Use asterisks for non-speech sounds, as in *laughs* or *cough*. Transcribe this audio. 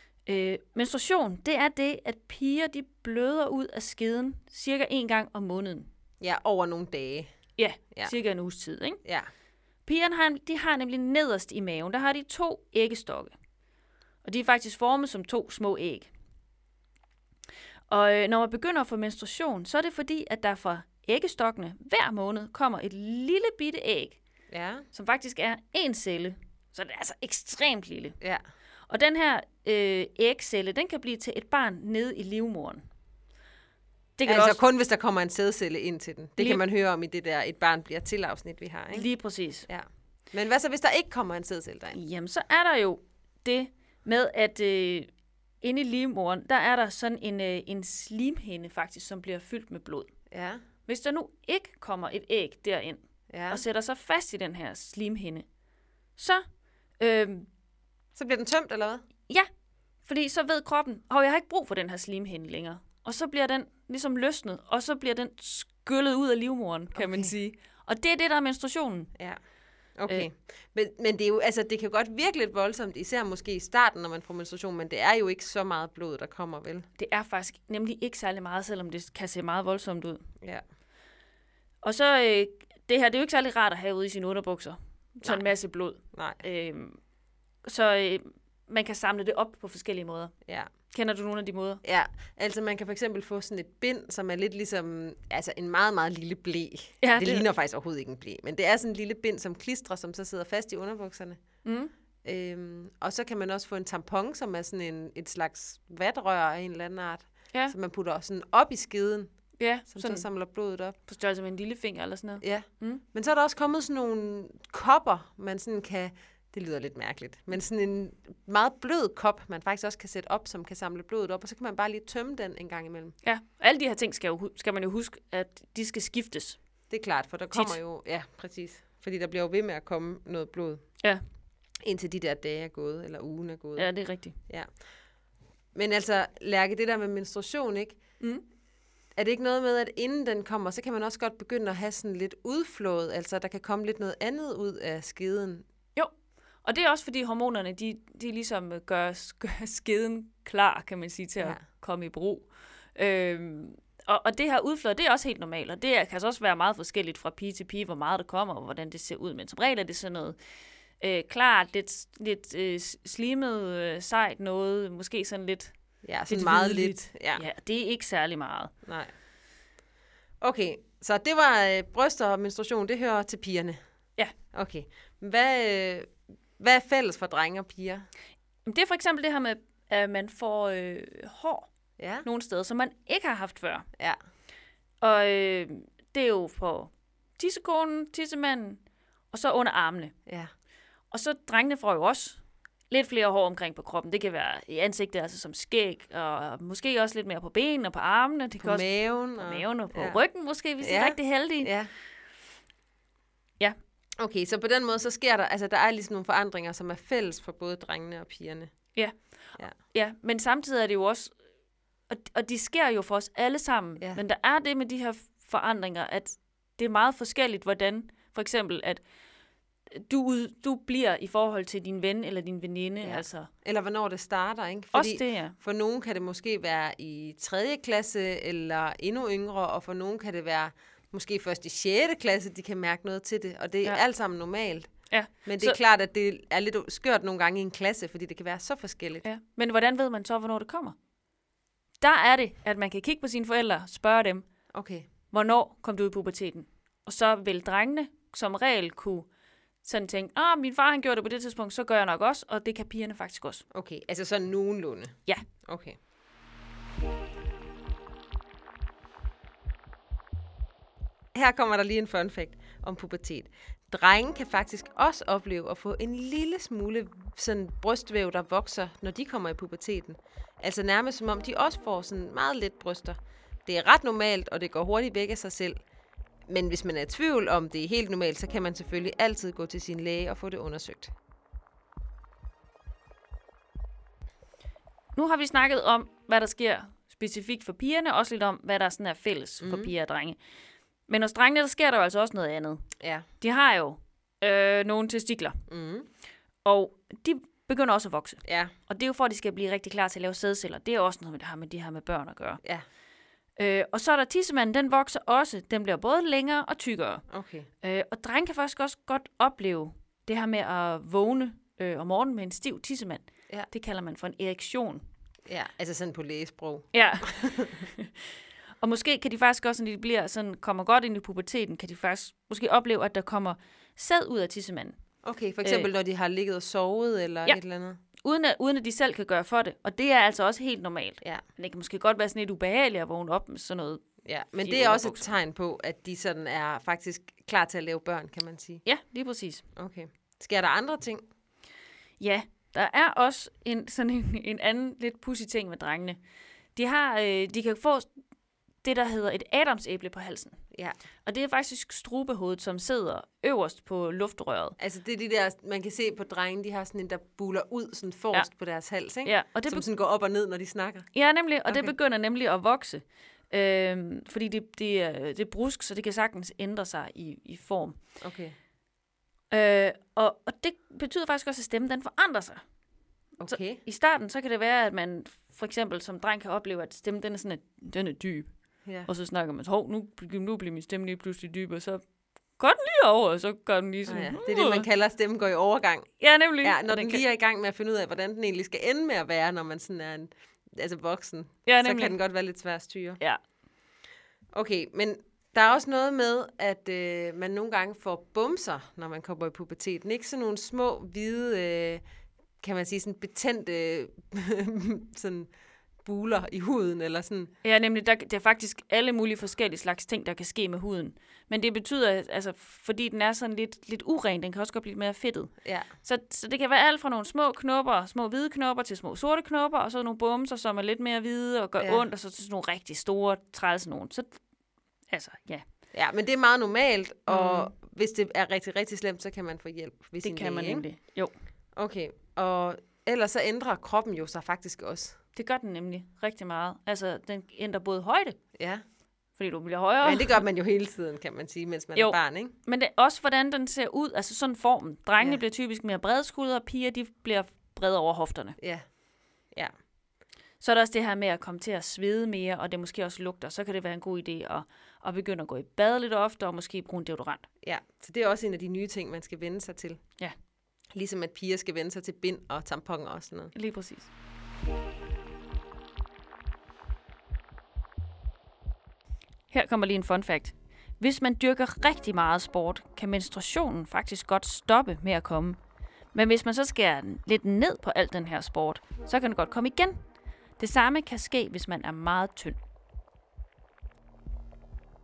Øh, menstruation, det er det, at piger de bløder ud af skeden cirka en gang om måneden. Ja, over nogle dage. Ja, ja. Ja. cirka en uges tid, ikke? Ja, Pigerne har, de har nemlig nederst i maven, der har de to æggestokke. Og de er faktisk formet som to små æg. Og øh, når man begynder at få menstruation, så er det fordi, at der fra æggestokkene hver måned kommer et lille bitte æg, Ja, som faktisk er en celle. Så den er altså ekstremt lille. ja. Og den her øh, ægcelle, den kan blive til et barn nede i livmoren. Det Altså også... kun hvis der kommer en sædcelle ind til den. Det Lige- kan man høre om i det der et barn bliver til afsnit, vi har. Ikke? Lige præcis. Ja. Men hvad så, hvis der ikke kommer en sædcelle derind? Jamen, så er der jo det med, at øh, inde i livmoren, der er der sådan en, øh, en slimhinde faktisk, som bliver fyldt med blod. Ja, Hvis der nu ikke kommer et æg derind, ja. ja. og sætter sig fast i den her slimhinde, så, øh, Så bliver den tømt, eller hvad? ja, fordi så ved kroppen, at jeg har ikke brug for den her slimhinde længere. Og så bliver den ligesom løsnet, og så bliver den skyllet ud af livmoren, kan okay. man sige. Og det er det, der er menstruationen. Ja. Okay. Øh. Men, men det, er jo, altså, det kan jo godt virke lidt voldsomt, især måske i starten, når man får menstruation, men det er jo ikke så meget blod, der kommer, vel? Det er faktisk nemlig ikke særlig meget, selvom det kan se meget voldsomt ud. Ja. Og så, øh, det her, det er jo ikke særlig rart at have ude i sine underbukser. Sådan en masse blod. Nej. Øh, så øh, man kan samle det op på forskellige måder. Ja. Kender du nogle af de måder? Ja, altså man kan for eksempel få sådan et bind, som er lidt ligesom altså en meget, meget lille blæ. Ja, det, det- det ligner faktisk overhovedet ikke en blæ, men det er sådan en lille bind, som klistrer, som så sidder fast i underbukserne. Mm. Øhm, og så kan man også få en tampon, som er sådan en, et slags vatrør af en eller anden art, Ja. som man putter sådan op i skeden, Ja, som sådan så samler blodet op. på størrelse med en lillefinger eller sådan noget. Ja. Mm. Mm. Men så er der også kommet sådan nogle kopper, man sådan kan, det lyder lidt mærkeligt, men sådan en meget blød kop, man faktisk også kan sætte op, som kan samle blodet op, og så kan man bare lige tømme den en gang imellem. Ja, og alle de her ting skal, jo, hu- skal man jo huske, at de skal skiftes. Det er klart, for der kommer Tit. jo... Ja, præcis. Fordi der bliver jo ved med at komme noget blod, Ja, indtil de der dage er gået, eller ugen er gået. ja det er rigtigt. ja. Men altså, Lærke, det der med menstruation, ikke? Mm. Er det ikke noget med, at inden den kommer, så kan man også godt begynde at have sådan lidt udflået, altså der kan komme lidt noget andet ud af skeden? Jo, og det er også fordi hormonerne, de, de ligesom øh, gør, *laughs* gør skeden klar, kan man sige, til ja. Ja. at komme i brug. Øhm, og, og det her udflod, det er også helt normalt, og det er, kan altså også være meget forskelligt fra pige til pige, hvor meget der kommer, og hvordan det ser ud. Men som regel er det sådan noget øh, klart, lidt, lidt øh, slimet, øh, sejt noget, måske sådan lidt... Ja, sådan meget hvidligt. lidt. Ja, Ja, det er ikke særlig meget. nej. Okay, så det var øh, bryster og menstruation, det hører til pigerne. Ja. Okay. Hvad, øh, hvad er fælles for drenge og piger? Jamen, Det er for eksempel det her med, at man får øh, hår Ja, nogle steder, som man ikke har haft før. ja, Og øh, det er jo på tissekonen, tissemanden, og så under armene. ja. Og så drengene får jo også lidt flere hår omkring på kroppen. Det kan være i ansigtet, altså som skæg, og måske også lidt mere på benene og på armene. Det På kan også maven. på og- maven og på ja. ryggen måske, hvis de er Ja. rigtig heldige. Ja. Ja. Okay, så på den måde, så sker der, altså der er ligesom nogle forandringer, som er fælles for både drengene og pigerne. Ja. Ja. ja, men samtidig er det jo også, og, og de sker jo for os alle sammen, Ja. men der er det med de her forandringer, at det er meget forskelligt, hvordan for eksempel, at du, ud, du bliver i forhold til din ven eller din veninde, ja. Ja. altså Eller hvornår det starter, ikke? Fordi... også det her. For nogen kan det måske være i 3. klasse eller endnu yngre, og for nogen kan det være måske først i 6. klasse, de kan mærke noget til det, og det er Ja. ja. alt sammen normalt. Ja. Men det er Så- så... klart, at det er lidt skørt nogle gange i en klasse, fordi det kan være så forskelligt. Ja. Men hvordan ved man så, hvornår det kommer? Der er det, at man kan kigge på sine forældre og spørge dem, Okay, hvornår kom du ud i puberteten? Og så vil drengene som regel kunne sådan tænke, ah, min far han gjorde det på det tidspunkt, så gør jeg nok også, og det kan pigerne faktisk også. okay. Altså sådan nogenlunde. Ja. Okay. Her kommer der lige en fun fact om pubertet. Drenge kan faktisk også opleve at få en lille smule sådan brystvæv, der vokser, når de kommer i puberteten. Altså nærmest som om de også får sådan meget let bryster. Det er ret normalt, og det går hurtigt væk af sig selv. Men hvis man er i tvivl om det er helt normalt, så kan man selvfølgelig altid gå til sin læge og få det undersøgt. Nu har vi snakket om, hvad der sker specifikt for pigerne, også lidt om, hvad der sådan er fælles for piger og drenge. Men hos drengene, der sker der jo altså også noget andet. Ja. De har jo øh, nogle testikler, Mm. og de begynder også at vokse. Ja, Og det er jo for, at de skal blive rigtig klar til at lave sædceller. Det er også noget, der har med de her med børn at gøre. ja. Øh, og så er der tissemanden, den vokser også. Den bliver både længere og tykkere. Okay. Øh, og drenge kan faktisk også godt opleve det her med at vågne øh, om morgenen med en stiv tissemand. Ja. Det kalder man for en erektion. Ja, altså sådan på lægesprog. Ja. *laughs* Og måske kan de faktisk også, når de bliver sådan, kommer godt ind i puberteten, kan de faktisk måske opleve, at der kommer sæd ud af tissemanden. Okay, for eksempel øh. når de har ligget og sovet eller Ja. et eller andet. Uden at, uden at de selv kan gøre for det. Og det er altså også helt normalt. Ja. Men det kan måske godt være sådan lidt ubehageligt at vågne op med sådan noget. Ja, men De det er også et underbukser. tegn på, at de sådan er faktisk klar til at lave børn, kan man sige. Ja, lige præcis. Okay. Sker der andre ting? Ja, der er også en, *laughs* sådan en, en anden lidt pussy ting med drengene. De, har, øh, de kan få det, der hedder et adamsæble på halsen. Ja. Og det er faktisk strubehovedet, som sidder øverst på luftrøret. Altså det er de der, man kan se på drenge, de har sådan en, der buler ud sådan forrest ja. på deres hals, ikke? Ja, og Det det, som sådan går op og ned, når de snakker. Ja, nemlig, og okay. det Okay. begynder nemlig at vokse. Øhm, fordi det, det, er, det er brusk, så det kan sagtens ændre sig i, i form. Okay. Øh, og, og det betyder faktisk også, at stemmen den forandrer sig. Okay. I starten, så kan det være, at man for eksempel som dreng kan opleve, at stemmen den er, sådan, at den er dyb. Ja. Og så snakker man, hov, nu, nu bliver min stemme lige pludselig dyb, og så går den lige over, og så gør den lige Nå sådan. Ah, "Hmm." ja. Det er det, man kalder, at stemmen går i overgang. Ja, nemlig. Ja, Og når den kan- lige er i gang med at finde ud af, hvordan den egentlig skal ende med at være, når man sådan er en, altså voksen. ja, så nemlig. kan den godt være lidt svær at styre. Ja. Okay, men der er også noget med, at øh, man nogle gange får bumser, når man kommer i puberteten. Ikke sådan nogle små, hvide, øh, kan man sige, sådan betændte *laughs* øh, sådan buler i huden, eller sådan. Ja, nemlig, der, der er faktisk alle mulige forskellige slags ting, der kan ske med huden. Men det betyder, at- altså, fordi den er sådan lidt, lidt uren, den kan også godt blive mere fedtet. Ja, Så, så det kan være alt fra nogle små knopper, små hvide knopper, til små sorte knopper, og så nogle bumser, som er lidt mere hvide og gør Ja. ja. ondt, og så til sådan nogle rigtig store træls nogen. Så, altså, ja, ja men det er meget normalt, og mm. hvis det er rigtig, rigtig slemt, så kan man få hjælp. Hvis det kan man nemlig. Jo, Okay, og ellers så ændrer kroppen jo sig faktisk også. det gør den nemlig rigtig meget. Altså, den ændrer både højde, Ja, fordi du bliver højere, men det gør man jo hele tiden, kan man sige, mens man jo. Jo. er barn, ikke? Men det er også, hvordan den ser ud, altså sådan formen. Drengene Ja. ja. bliver typisk mere bredskuldre, og piger de bliver brede over hofterne. Ja, ja. Så er der også det her med at komme til at svede mere, og det måske også lugter. Så kan det være en god idé at, at begynde at gå i bad lidt oftere, og måske bruge en deodorant. Ja, så det er også en af de nye ting, man skal vende sig til. Ja. Ligesom at piger skal vende sig til bind og tamponer og sådan noget. Lige præcis. Her kommer lige en fun fact. Hvis man dyrker rigtig meget sport, kan menstruationen faktisk godt stoppe med at komme. Men hvis man så skærer den lidt ned på al den her sport, så kan den godt komme igen. Det samme kan ske, hvis man er meget tynd.